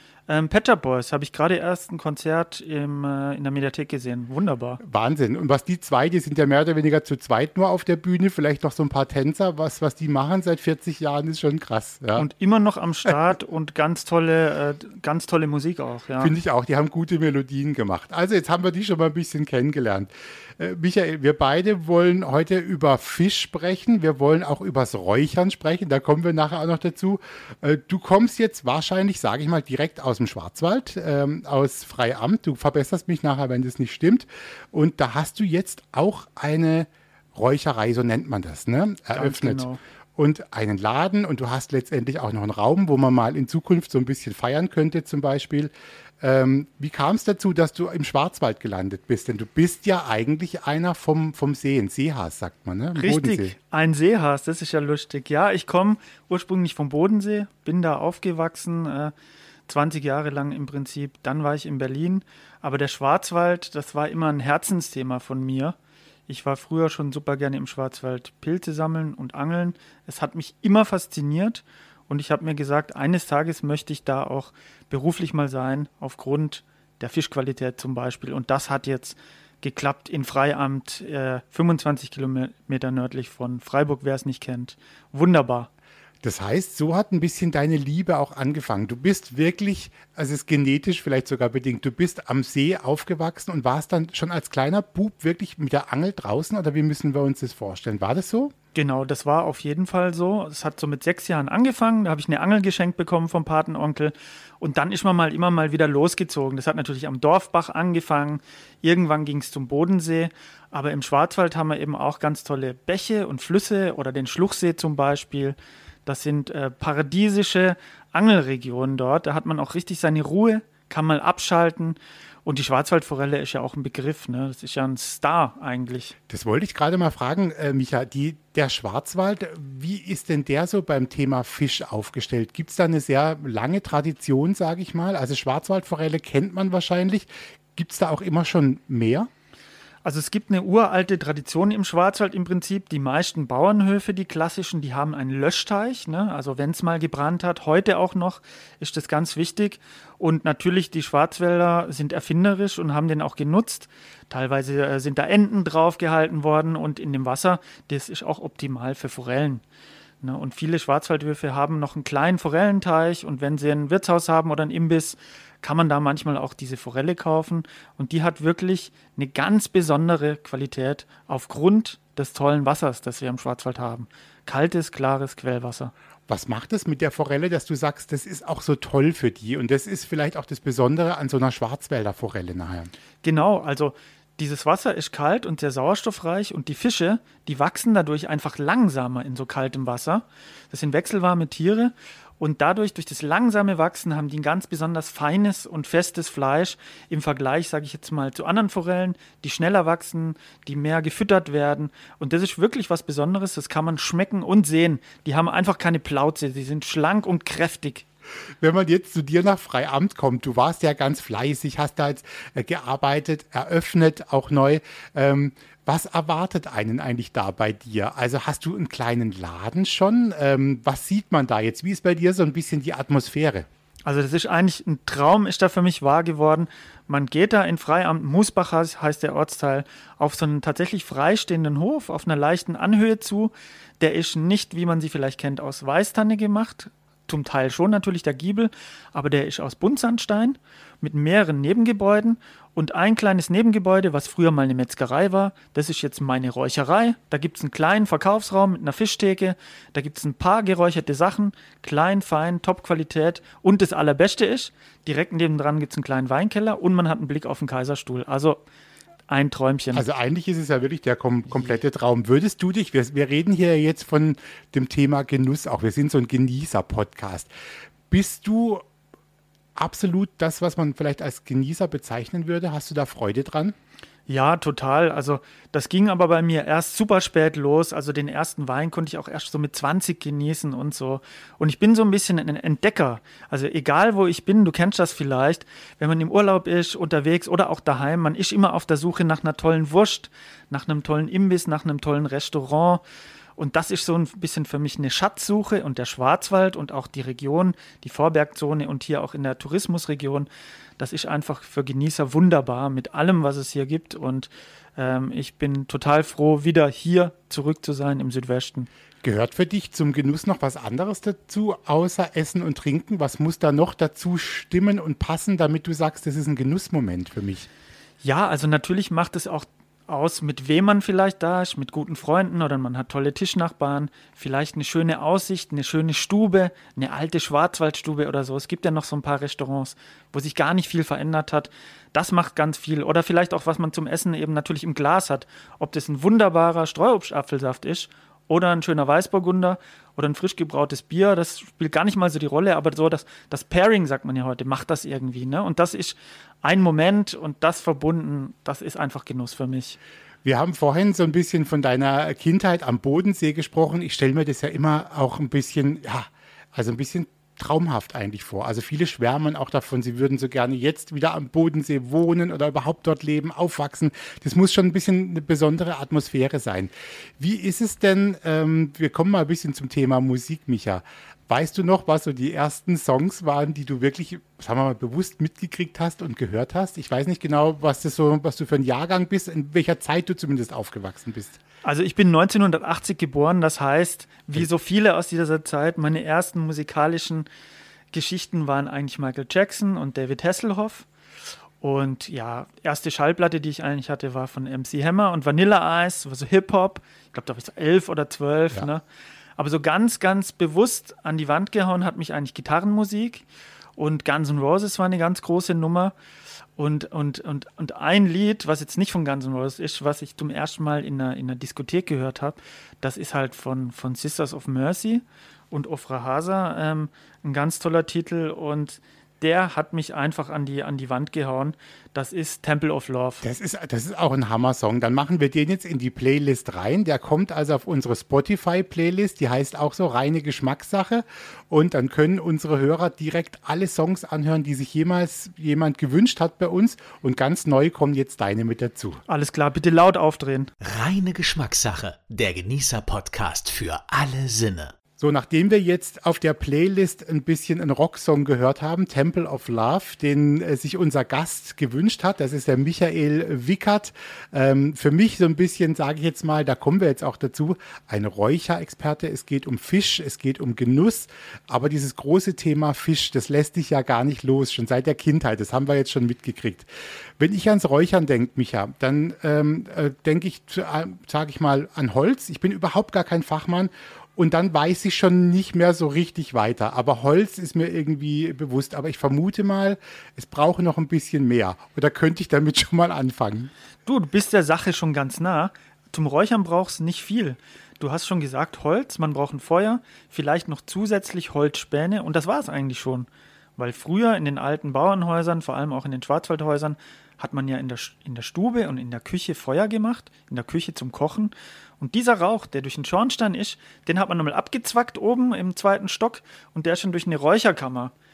Ähm, Pet Shop Boys habe ich gerade erst ein Konzert im, äh, in der Mediathek gesehen. Wunderbar. Wahnsinn. Und was die zwei, die sind ja mehr oder weniger zu zweit nur auf der Bühne, vielleicht noch so ein paar Tänzer. Was, was die machen seit 40 Jahren, ist schon krass. Ja. Und immer noch am Start und ganz tolle, äh, ganz tolle Musik auch. Ja. Finde ich auch. Die haben gute Melodien gemacht. Also jetzt haben wir die schon mal ein bisschen kennengelernt. Äh, Michael, wir beide wollen heute über Fisch sprechen. Wir wollen auch übers Räuchern sprechen. Da kommen wir nachher auch noch dazu. Äh, du kommst jetzt wahrscheinlich, sage ich mal, direkt aus dem Schwarzwald, ähm, aus Freiamt. Du verbesserst mich nachher, wenn das nicht stimmt. Und da hast du jetzt auch eine Räucherei, so nennt man das, ne? eröffnet. Genau und einen Laden und du hast letztendlich auch noch einen Raum, wo man mal in Zukunft so ein bisschen feiern könnte zum Beispiel. Ähm, wie kam es dazu, dass du im Schwarzwald gelandet bist? Denn du bist ja eigentlich einer vom, vom See, ein Seehas, sagt man, ne? Richtig, Bodensee. ein Seehas, das ist ja lustig. Ja, ich komme ursprünglich vom Bodensee, bin da aufgewachsen, äh, 20 Jahre lang im Prinzip. Dann war ich in Berlin. Aber der Schwarzwald, das war immer ein Herzensthema von mir. Ich war früher schon super gerne im Schwarzwald Pilze sammeln und angeln. Es hat mich immer fasziniert und ich habe mir gesagt, eines Tages möchte ich da auch beruflich mal sein, aufgrund der Fischqualität zum Beispiel. Und das hat jetzt geklappt in Freiamt, äh, 25 Kilometer nördlich von Freiburg, wer es nicht kennt. Wunderbar. Das heißt, so hat ein bisschen deine Liebe auch angefangen. Du bist wirklich, also es ist genetisch vielleicht sogar bedingt, du bist am See aufgewachsen und warst dann schon als kleiner Bub wirklich mit der Angel draußen oder wie müssen wir uns das vorstellen? War das so? Genau, das war auf jeden Fall so. Es hat so mit sechs Jahren angefangen. Da habe ich eine Angel geschenkt bekommen vom Patenonkel. Und dann ist man mal immer mal wieder losgezogen. Das hat natürlich am Dorfbach angefangen. Irgendwann ging es zum Bodensee. Aber im Schwarzwald haben wir eben auch ganz tolle Bäche und Flüsse oder den Schluchsee zum Beispiel. Das sind äh, paradiesische Angelregionen dort. Da hat man auch richtig seine Ruhe, kann mal abschalten. Und die Schwarzwaldforelle ist ja auch ein Begriff, ne? Das ist ja ein Star eigentlich. Das wollte ich gerade mal fragen, äh, Micha. Die, der Schwarzwald, wie ist denn der so beim Thema Fisch aufgestellt? Gibt es da eine sehr lange Tradition, sage ich mal? Also Schwarzwaldforelle kennt man wahrscheinlich. Gibt es da auch immer schon mehr? Also es gibt eine uralte Tradition im Schwarzwald im Prinzip. Die meisten Bauernhöfe, die klassischen, die haben einen Löschteich. Ne? Also wenn es mal gebrannt hat, heute auch noch, ist das ganz wichtig. Und natürlich, die Schwarzwälder sind erfinderisch und haben den auch genutzt. Teilweise äh, sind da Enten draufgehalten worden und in dem Wasser, das ist auch optimal für Forellen. Ne? Und viele Schwarzwaldhöfe haben noch einen kleinen Forellenteich und wenn sie ein Wirtshaus haben oder einen Imbiss, kann man da manchmal auch diese Forelle kaufen. Und die hat wirklich eine ganz besondere Qualität aufgrund des tollen Wassers, das wir im Schwarzwald haben. Kaltes, klares Quellwasser. Was macht es mit der Forelle, dass du sagst, das ist auch so toll für die? Und das ist vielleicht auch das Besondere an so einer Schwarzwälder Forelle nachher. Genau, also dieses Wasser ist kalt und sehr sauerstoffreich und die Fische, die wachsen dadurch einfach langsamer in so kaltem Wasser. Das sind wechselwarme Tiere und dadurch, durch das langsame Wachsen, haben die ein ganz besonders feines und festes Fleisch im Vergleich, sage ich jetzt mal, zu anderen Forellen, die schneller wachsen, die mehr gefüttert werden. Und das ist wirklich was Besonderes. Das kann man schmecken und sehen. Die haben einfach keine Plauze. Sie sind schlank und kräftig. Wenn man jetzt zu dir nach Freiamt kommt, du warst ja ganz fleißig, hast da jetzt äh, gearbeitet, eröffnet, auch neu. Ähm, was erwartet einen eigentlich da bei dir? Also hast du einen kleinen Laden schon? Ähm, was sieht man da jetzt? Wie ist bei dir so ein bisschen die Atmosphäre? Also das ist eigentlich ein Traum, ist da für mich wahr geworden. Man geht da in Freiamt, Musbach heißt der Ortsteil, auf so einen tatsächlich freistehenden Hof, auf einer leichten Anhöhe zu. Der ist nicht, wie man sie vielleicht kennt, aus Weißtanne gemacht, zum Teil schon natürlich der Giebel, aber der ist aus Buntsandstein mit mehreren Nebengebäuden und ein kleines Nebengebäude, was früher mal eine Metzgerei war, das ist jetzt meine Räucherei. Da gibt es einen kleinen Verkaufsraum mit einer Fischtheke, da gibt es ein paar geräucherte Sachen, klein, fein, Top-Qualität und das Allerbeste ist, direkt nebendran gibt es einen kleinen Weinkeller und man hat einen Blick auf den Kaiserstuhl. Also ein Träumchen. Also eigentlich ist es ja wirklich der kom komplette Traum. Würdest du dich, wir, wir reden hier jetzt von dem Thema Genuss auch, wir sind so ein Genießer-Podcast. Bist du absolut das, was man vielleicht als Genießer bezeichnen würde? Hast du da Freude dran? Ja, total. Also das ging aber bei mir erst super spät los. Also den ersten Wein konnte ich auch erst so mit 20 genießen und so. Und ich bin so ein bisschen ein Entdecker. Also egal wo ich bin, du kennst das vielleicht, wenn man im Urlaub ist, unterwegs oder auch daheim, man ist immer auf der Suche nach einer tollen Wurst, nach einem tollen Imbiss, nach einem tollen Restaurant. Und das ist so ein bisschen für mich eine Schatzsuche und der Schwarzwald und auch die Region, die Vorbergzone und hier auch in der Tourismusregion, das ist einfach für Genießer wunderbar mit allem, was es hier gibt. Und ähm, ich bin total froh, wieder hier zurück zu sein im Südwesten. Gehört für dich zum Genuss noch was anderes dazu, außer Essen und Trinken? Was muss da noch dazu stimmen und passen, damit du sagst, das ist ein Genussmoment für mich? Ja, also natürlich macht es auch aus, mit wem man vielleicht da ist, mit guten Freunden oder man hat tolle Tischnachbarn, vielleicht eine schöne Aussicht, eine schöne Stube, eine alte Schwarzwaldstube oder so. Es gibt ja noch so ein paar Restaurants, wo sich gar nicht viel verändert hat. Das macht ganz viel. Oder vielleicht auch, was man zum Essen eben natürlich im Glas hat. Ob das ein wunderbarer Streuobstapfelsaft ist oder ein schöner Weißburgunder oder ein frisch gebrautes Bier, das spielt gar nicht mal so die Rolle, aber so das, das Pairing, sagt man ja heute, macht das irgendwie. Ne? Und das ist ein Moment und das verbunden, das ist einfach Genuss für mich. Wir haben vorhin so ein bisschen von deiner Kindheit am Bodensee gesprochen. Ich stelle mir das ja immer auch ein bisschen, ja, also ein bisschen traumhaft eigentlich vor. Also viele schwärmen auch davon, sie würden so gerne jetzt wieder am Bodensee wohnen oder überhaupt dort leben, aufwachsen. Das muss schon ein bisschen eine besondere Atmosphäre sein. Wie ist es denn, ähm, wir kommen mal ein bisschen zum Thema Musik, Micha. Weißt du noch, was so die ersten Songs waren, die du wirklich, sagen wir mal, bewusst mitgekriegt hast und gehört hast? Ich weiß nicht genau, was das so, was du für ein Jahrgang bist, in welcher Zeit du zumindest aufgewachsen bist. Also ich bin 1980 geboren, das heißt, wie so viele aus dieser Zeit, meine ersten musikalischen Geschichten waren eigentlich Michael Jackson und David Hasselhoff. Und ja, erste Schallplatte, die ich eigentlich hatte, war von MC Hammer und Vanilla Ice, war so Hip-Hop. Ich glaube, da war ich so elf oder zwölf. Ja. Ne? Aber so ganz, ganz bewusst an die Wand gehauen hat mich eigentlich Gitarrenmusik. Und Guns N' Roses war eine ganz große Nummer. Und, und, und, und ein Lied, was jetzt nicht von Guns N' Roses ist, was ich zum ersten Mal in einer, in einer Diskothek gehört habe, das ist halt von, von Sisters of Mercy und Ofra Hasa, ähm, ein ganz toller Titel. Und der hat mich einfach an die, an die Wand gehauen. Das ist Temple of Love. Das ist, das ist auch ein Hammer-Song. Dann machen wir den jetzt in die Playlist rein. Der kommt also auf unsere Spotify-Playlist. Die heißt auch so reine Geschmackssache. Und dann können unsere Hörer direkt alle Songs anhören, die sich jemals jemand gewünscht hat bei uns. Und ganz neu kommen jetzt deine mit dazu. Alles klar, bitte laut aufdrehen. Reine Geschmackssache. Der Genießer-Podcast für alle Sinne. So, nachdem wir jetzt auf der Playlist ein bisschen einen Rocksong gehört haben, Temple of Love, den äh, sich unser Gast gewünscht hat, das ist der Michael Wickert. Ähm, für mich so ein bisschen, sage ich jetzt mal, da kommen wir jetzt auch dazu, ein Räucherexperte. Es geht um Fisch, es geht um Genuss, aber dieses große Thema Fisch, das lässt dich ja gar nicht los, schon seit der Kindheit. Das haben wir jetzt schon mitgekriegt. Wenn ich ans Räuchern denke, Micha, dann ähm, äh, denke ich, äh, sage ich mal, an Holz. Ich bin überhaupt gar kein Fachmann und dann weiß ich schon nicht mehr so richtig weiter. Aber Holz ist mir irgendwie bewusst. Aber ich vermute mal, es brauche noch ein bisschen mehr. Oder könnte ich damit schon mal anfangen? Du, du bist der Sache schon ganz nah. Zum Räuchern brauchst du nicht viel. Du hast schon gesagt, Holz, man braucht ein Feuer, vielleicht noch zusätzlich Holzspäne und das war es eigentlich schon. Weil früher in den alten Bauernhäusern, vor allem auch in den Schwarzwaldhäusern, hat man ja in der, in der Stube und in der Küche Feuer gemacht, in der Küche zum Kochen. Und dieser Rauch, der durch den Schornstein ist, den hat man nochmal abgezwackt oben im zweiten Stock und der ist schon durch eine Räucherkammer